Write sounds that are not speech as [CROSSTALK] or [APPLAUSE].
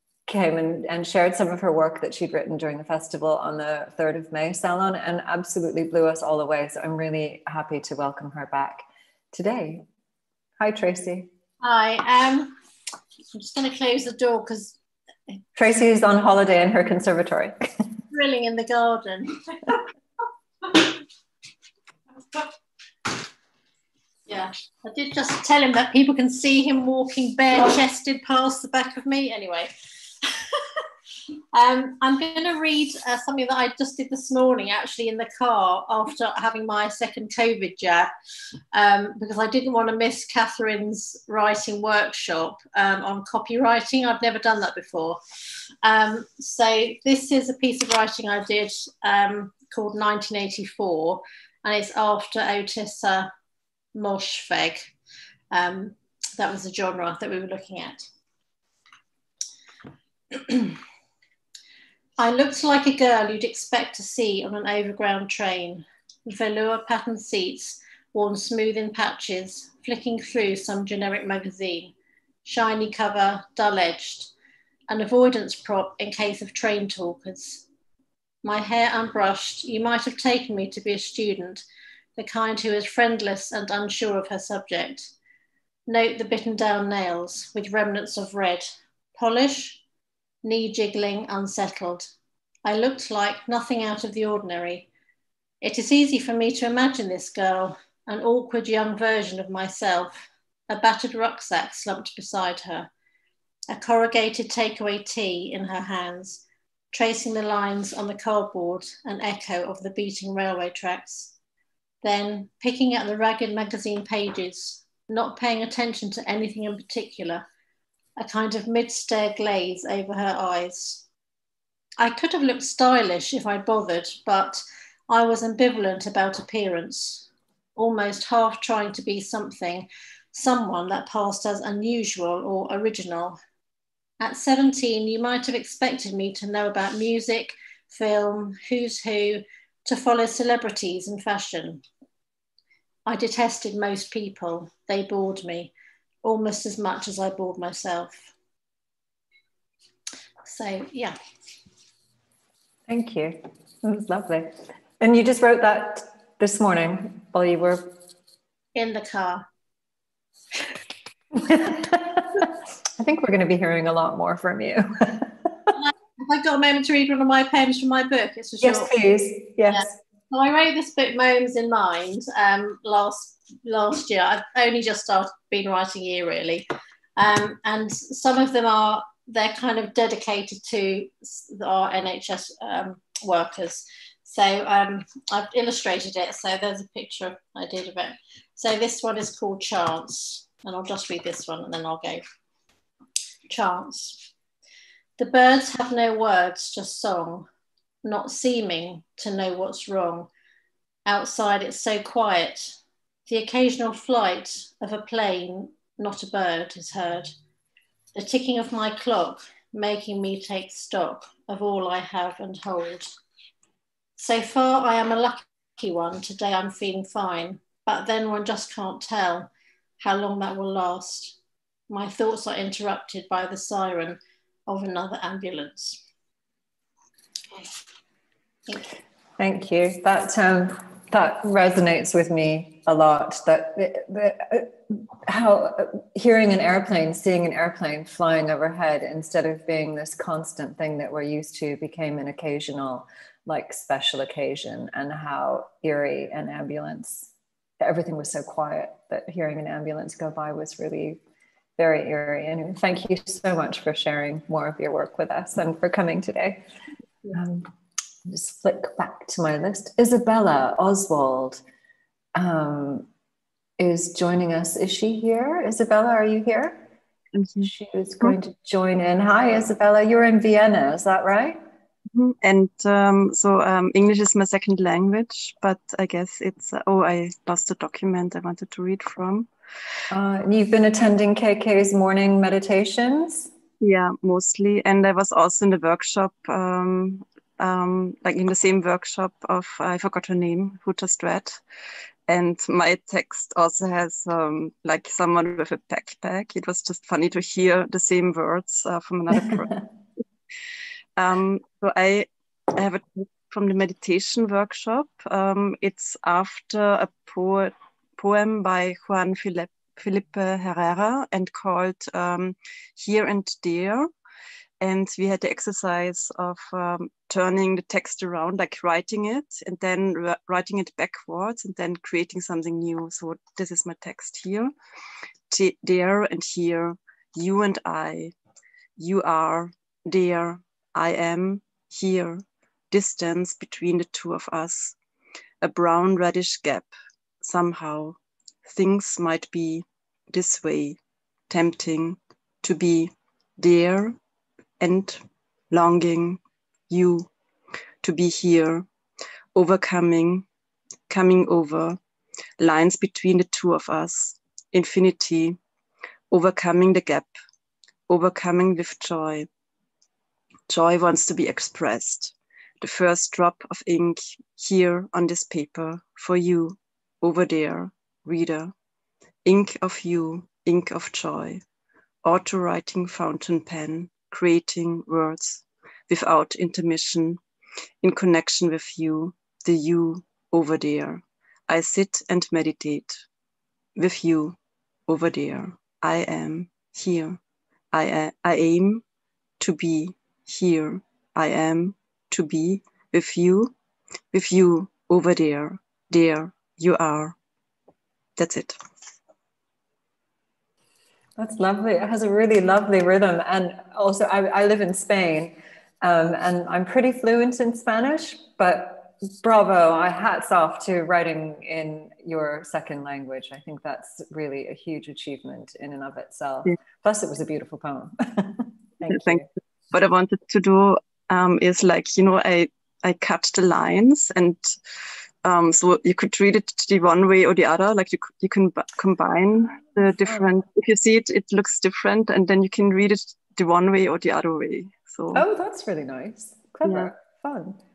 came and, and shared some of her work that she'd written during the festival on the 3rd of May salon and absolutely blew us all away. So I'm really happy to welcome her back today. Hi, Tracy. Hi. Um, I'm just going to close the door because Tracy is on holiday in her conservatory. [LAUGHS] Drilling in the garden. [LAUGHS] yeah, I did just tell him that people can see him walking bare chested past the back of me. Anyway. Um, I'm going to read uh, something that I just did this morning, actually, in the car after having my second COVID jab, um, because I didn't want to miss Catherine's writing workshop um, on copywriting. I've never done that before. Um, so, this is a piece of writing I did um, called 1984, and it's after Ottessa Moshfegh. Um, that was the genre that we were looking at. [CLEARS THROAT] I looked like a girl you'd expect to see on an overground train. with Velour patterned seats, worn smooth in patches, flicking through some generic magazine. Shiny cover, dull edged. An avoidance prop in case of train talkers. My hair unbrushed, you might have taken me to be a student, the kind who is friendless and unsure of her subject. Note the bitten down nails with remnants of red. Polish, knee jiggling, unsettled. I looked like nothing out of the ordinary. It is easy for me to imagine this girl, an awkward young version of myself, a battered rucksack slumped beside her, a corrugated takeaway tea in her hands, tracing the lines on the cardboard, an echo of the beating railway tracks. Then, picking at the ragged magazine pages, not paying attention to anything in particular, a kind of mid stare glaze over her eyes. I could have looked stylish if I'd bothered, but I was ambivalent about appearance, almost half trying to be something, someone that passed as unusual or original. At 17, you might have expected me to know about music, film, who's who, to follow celebrities and fashion. I detested most people, they bored me almost as much as I bored myself. So, yeah. Thank you. That was lovely. And you just wrote that this morning while you were in the car? [LAUGHS] I think we're going to be hearing a lot more from you. [LAUGHS] Have I got a moment to read one of my poems from my book? It's a yes, please. Yes. So I wrote this book, Moans in Mind, um, last last year. I've only just started been writing a year really, um, and some of them are they're kind of dedicated to our NHS um, workers. So um, I've illustrated it. So there's a picture I did of it. So this one is called Chance, and I'll just read this one and then I'll go. Chance. The birds have no words, just song, not seeming to know what's wrong. Outside it's so quiet. The occasional flight of a plane, not a bird, is heard. The ticking of my clock, making me take stock of all I have and hold. So far, I am a lucky one. Today I'm feeling fine, but then one just can't tell how long that will last. My thoughts are interrupted by the siren of another ambulance. Thank you. That um, that resonates with me a lot. That, that how hearing an airplane, seeing an airplane flying overhead instead of being this constant thing that we're used to became an occasional, like special occasion, and how eerie an ambulance. Everything was so quiet that hearing an ambulance go by was really very eerie. And thank you so much for sharing more of your work with us and for coming today. Um, just flick back to my list. Isabella Oswald um, is joining us. Is she here? Isabella, are you here? Mm-hmm. She is going to join in. Hi, Isabella. You're in Vienna, is that right? Mm-hmm. And um, so um, English is my second language, but I guess it's, uh, oh, I lost a document I wanted to read from. Uh, you've been attending KK's morning meditations? Yeah, mostly. And I was also in the workshop, um, um, like in the same workshop of, I forgot her name, who just read. And my text also has um, like someone with a backpack. It was just funny to hear the same words uh, from another person. [LAUGHS] um, so I, I have a from the meditation workshop. Um, it's after a poet poem by Juan Felipe Herrera and called um, Here and There. And we had the exercise of um, turning the text around, like writing it and then writing it backwards and then creating something new. So this is my text here. There and here, you and I, you are there, I am here, distance between the two of us, a brown reddish gap somehow things might be this way, tempting to be there and longing you to be here, overcoming, coming over, lines between the two of us, infinity, overcoming the gap, overcoming with joy. Joy wants to be expressed. The first drop of ink here on this paper for you over there, reader, ink of you, ink of joy, auto writing fountain pen, creating words without intermission, in connection with you, the you over there. I sit and meditate with you over there. I am here. I, I aim to be here. I am to be with you, with you over there, there, you are. That's it. That's lovely. It has a really lovely rhythm. And also, I, I live in Spain um, and I'm pretty fluent in Spanish, but bravo, I hats off to writing in your second language. I think that's really a huge achievement in and of itself. Yeah. Plus, it was a beautiful poem. [LAUGHS] Thank, Thank you. you. What I wanted to do um, is like, you know, I, I cut the lines and um, so you could read it the one way or the other. Like you, you can combine the different. If you see it, it looks different, and then you can read it the one way or the other way. So oh, that's really nice, clever, yeah. fun.